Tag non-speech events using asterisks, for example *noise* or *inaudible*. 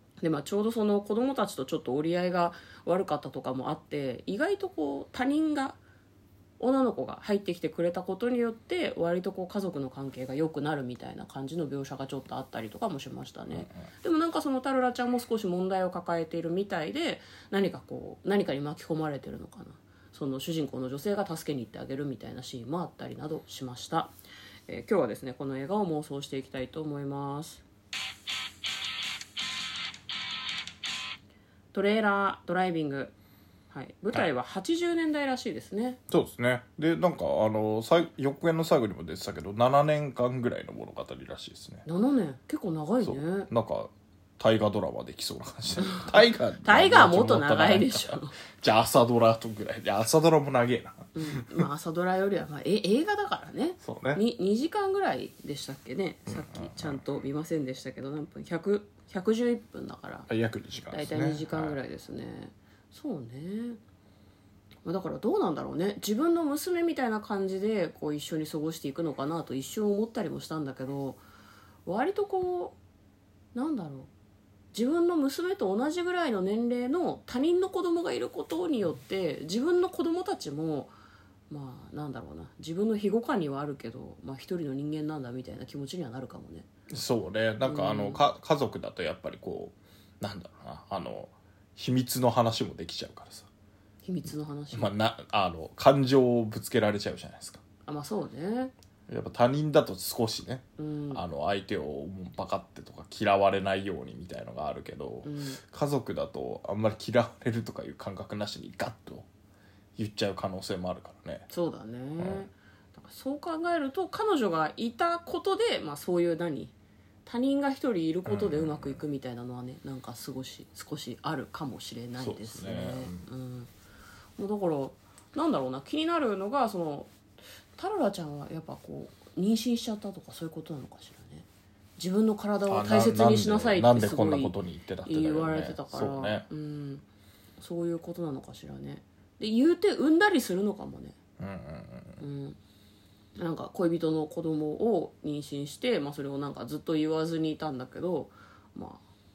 でまあ、ちょうどその子供たちとちょっと折り合いが悪かったとかもあって意外とこう他人が女の子が入ってきてくれたことによって割とこう家族の関係が良くなるみたいな感じの描写がちょっとあったりとかもしましたね、でもなんかそのタルラちゃんも少し問題を抱えているみたいで何かこう何かに巻き込まれてるのかなその主人公の女性が助けに行ってあげるみたいなシーンもあったりなどしました、えー今日はですねこの映画を妄想していきたいと思いますトレーラードライビング、はい、舞台は80年代らしいですね、そうですねでなんかあのさい翌年の最後にも出てたけど7年間ぐらいの物語らしいですね7年結構長いそうねなんか大河ドラマできそうな感じで *laughs* 大河タイガーもっと長いでしもっと長ょいか、 *laughs* じゃあ朝ドラとぐらいで朝ドラも長えなうんまあ、朝ドラよりは、まあ、え映画だからねそうねに2時間ぐらいでしたっけねさっきちゃんと見ませんでしたけど何分100 111分だから約2時間で大すね体2時間ぐはらいですね、そうねまあだからどうなんだろうね自分の娘みたいな感じでこう一緒に過ごしていくのかなと一瞬思ったりもしたんだけど割とこうなんだろう自分の娘と同じぐらいの年齢の他人の子供がいることによって自分の子供たちもまあなんだろうな自分の庇護下にはあるけど、まあ、一人の人間なんだみたいな気持ちにはなるかもね。そうねなんかあの、か家族だとやっぱりこうなんだろうなあの秘密の話もできちゃうからさ、秘密の話、まあ、なあの感情をぶつけられちゃうじゃないですかあまあそうねやっぱ他人だと少しね、うんあの相手をもうバカってとか嫌われないようにみたいのがあるけど、うん家族だとあんまり嫌われるとかいう感覚なしにガッと言っちゃう可能性もあるからねそうだね、だからそう考えると彼女がいたことで、まあ、そういう何他人が一人いることでうまくいくみたいなのはね、なんか少し少しあるかもしれないですねそうですねうんもうだからなんだろうな気になるのがそのタララちゃんはやっぱこう妊娠しちゃったとかそういうことなのかしらね自分の体をあ大切にしなさいなっんてですなごんでこんないことに言ってたってだよ言われてたからそうねん、そういうことなのかしらねで言うて産んだりするのかもねうんうんうん、なんか恋人の子供を妊娠して、まあ、それをなんかずっと言わずにいたんだけど、まあ、